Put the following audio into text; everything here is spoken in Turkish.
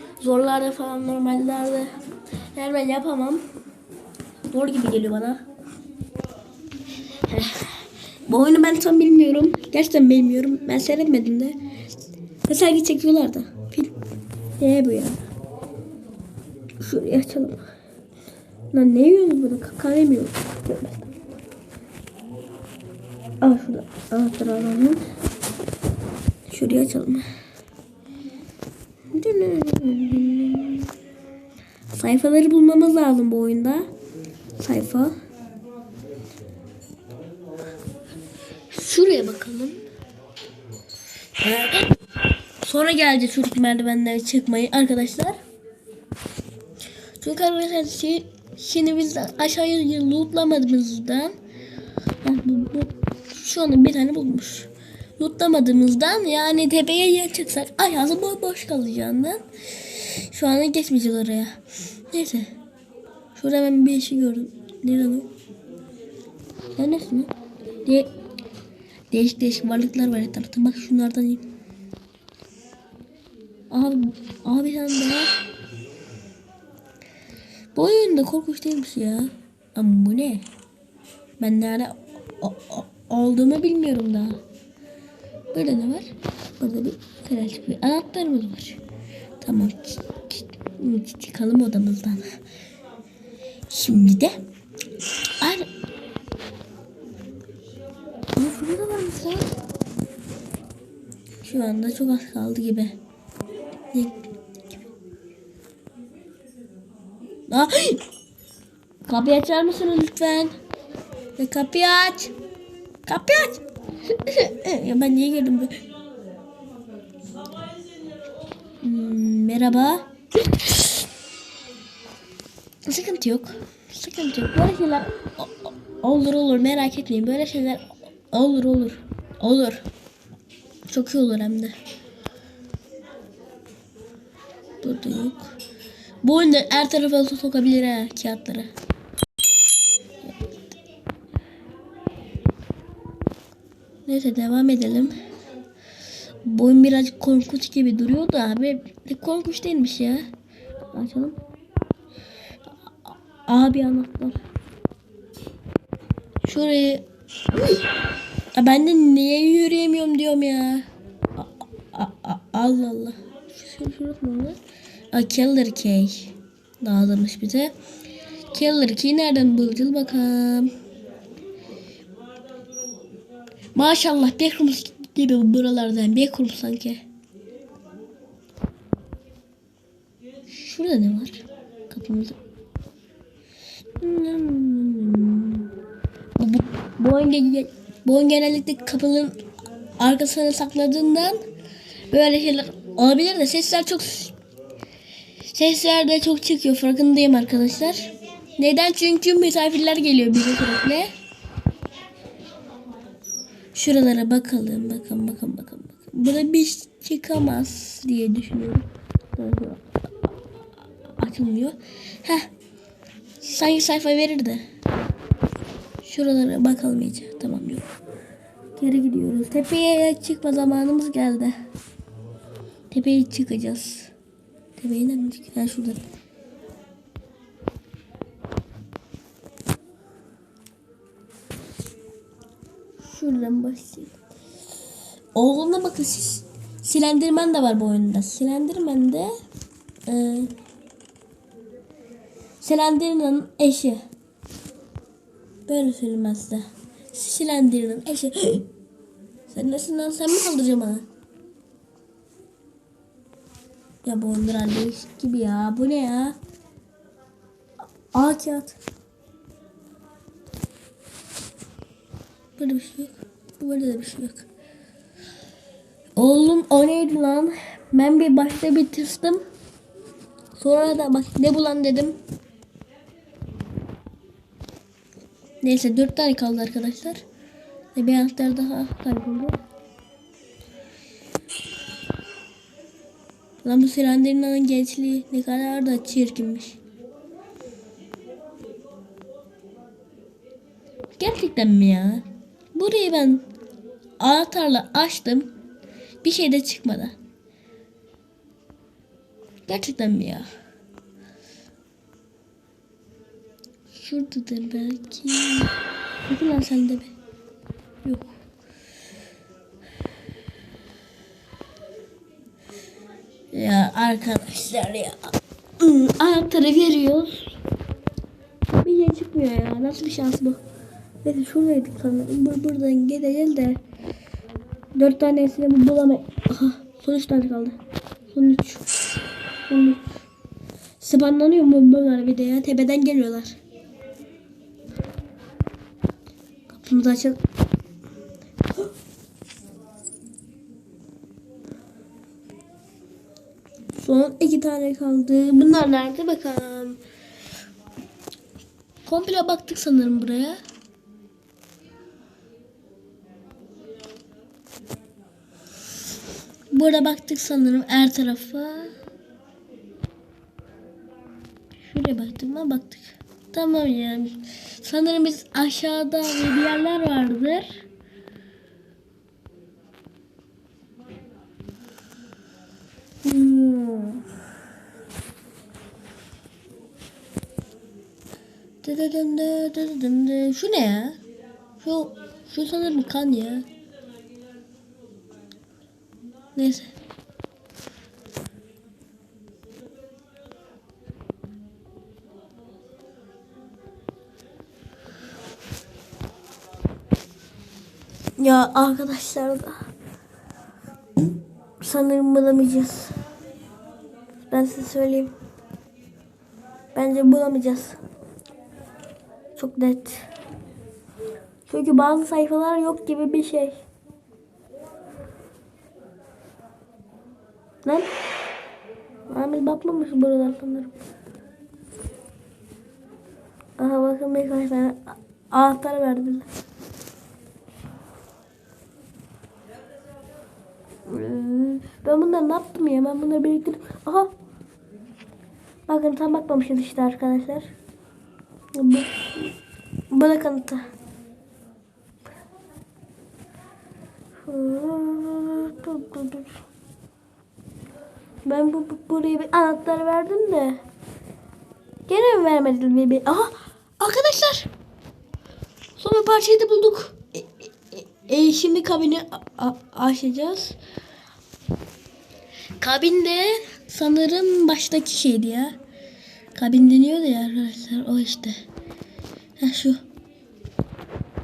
Zorlarda falan normallerde normal yapamam. Zor gibi geliyor bana. Bu oyunu ben tam bilmiyorum. Gerçekten bilmiyorum. Ben seyretmedim de. Sergi çekiyorlar da. Film. Ne bu ya? Şurayı açalım. Lan ne yiyorsunuz burada? Kaka yemiyoruz. Aa şurada anahtarı alalım. Şurayı açalım. Sayfaları bulmamız lazım bu oyunda. Sayfa. Şuraya bakalım. Sonra geldi çocuk merdivenleri çıkmayı arkadaşlar. Çünkü arkadaşlar şey, şimdi biz aşağıya lootlamadığımızdan bu, şu anda bir tane bulmuş. Lootlamadığımızdan yani tepeye yer çıksak ayağımız boş boş kalacağından şu anda geçmeyeceğiz oraya. Neyse. Şurada ben bir şey gördüm. Nerede o? Sen nesin lan? De değişik değişik varlıklar var etrafta. Bak şunlardan yiyeyim. Abi, abi sen daha bu oyunda korkunç değilmiş ya. Ama bu ne? Ben nerede olduğumu bilmiyorum daha. Burada ne var? Burada bir kraliçe bir anahtarımız var. Tamam. Çıkalım odamızdan. Şimdi de Ay. Ama şurada da varmış lan. Şu anda çok az kaldı gibi. Aa, kapıyı açar mısınız lütfen? Kapıyı aç. Kapıyı aç. ya ben niye girdim bu? Hmm, merhaba. Sıkıntı yok. Sıkıntı yok. Böyle şeyler olur olur merak etmeyin. Böyle şeyler olur olur. Olur. Çok iyi olur hem de. Burada yok. Bu oyunda her tarafa sokabilir ha kağıtları. Neyse devam edelim. Bu oyun birazcık korkunç gibi duruyor da abi korkunç değilmiş ya. Açalım. Abi anahtar. Şurayı Ya ben de niye yürüyemiyorum diyorum ya. A- a- a- Allah Allah. Şu şurası mı olur? A Killer Key. Dağılmış bize. Killer Key nereden bulacağız bakalım. Maşallah Backrooms gibi buralardan Backrooms sanki. Şurada ne var? Kapımızda. Bu, bu, bu, oyun, bu oyun genellikle kapının arkasına sakladığından böyle şeyler olabilir de sesler çok sesler de çok çıkıyor farkındayım arkadaşlar. Neden? Çünkü misafirler geliyor bize sürekli. Şuralara bakalım. Bakın bakın bakın. bakın. Burada bir şey çıkamaz diye düşünüyorum. Açılmıyor. Heh. Sanki sayfa verirdi. Şuralara bakalım iyice. Tamam yok. Geri gidiyoruz. Tepeye çıkma zamanımız geldi. Tepeye çıkacağız. Tepeye nereden çıkacağız? Ha şurada. Şuradan başlayalım. Oğluna bakın siz. Silendirmen de var bu oyunda. Silendirmen de e, Silendirmen'in eşi. Böyle söylemez de. Silendirmen'in eşi. sen lan sen mi kaldıracaksın bana? Ya bu oyunlar değişik gibi ya. Bu ne ya? Aa kağıt. Böyle bir şey yok. Böyle de bir şey yok. Oğlum o neydi lan? Ben bir başta bir tırstım. Sonra da bak ne bulan dedim. Neyse dört tane kaldı arkadaşlar. Ve bir anahtar daha kayboldu. Lan bu Sirendir'in gençliği ne kadar da çirkinmiş. Gerçekten mi ya? Burayı ben anahtarla açtım. Bir şey de çıkmadı. Gerçekten mi ya? Şuradadır belki. Bakın lan sende mi? Yok. Ya arkadaşlar ya. Anahtarı veriyoruz. Bir şey çıkmıyor ya. Nasıl bir şans bu? Neyse şuradaydık sanırım. Bur buradan gideceğiz de. Dört tanesini bu bulamayız. Aha. Son üç tane kaldı. Son üç. Son üç. Spawnlanıyor mu bunlar bir de ya? Tepeden geliyorlar. Kapımızı açalım. Son iki tane kaldı. Bunlar nerede bakalım. Komple baktık sanırım buraya. Burada baktık sanırım her tarafa. Şuraya baktık mı? Baktık. Tamam yani. Sanırım biz aşağıda bir yerler vardır. Hmm. Dıdıdım dı dıdıdım dı. Şu ne ya? Şu, şu sanırım kan ya. Neyse. Ya arkadaşlar da sanırım bulamayacağız. Ben size söyleyeyim. Bence bulamayacağız. Çok net. Çünkü bazı sayfalar yok gibi bir şey. Lan. Ahmet bakmamış buralar sanırım. Aha bakın birkaç tane anahtar verdiler. Ben bunları ne yaptım ya? Ben bunları biriktirdim. Aha. Bakın tam bakmamışız işte arkadaşlar. Bu da kanıtı. Ben bu, bu buraya bir anahtar verdim de. Gene mi vermedin bir, bir? Aha arkadaşlar. Son bir parçayı da bulduk. E, e, e, şimdi kabini açacağız. Kabinde sanırım baştaki şeydi ya. Kabin deniyordu ya arkadaşlar. O işte. Ha şu.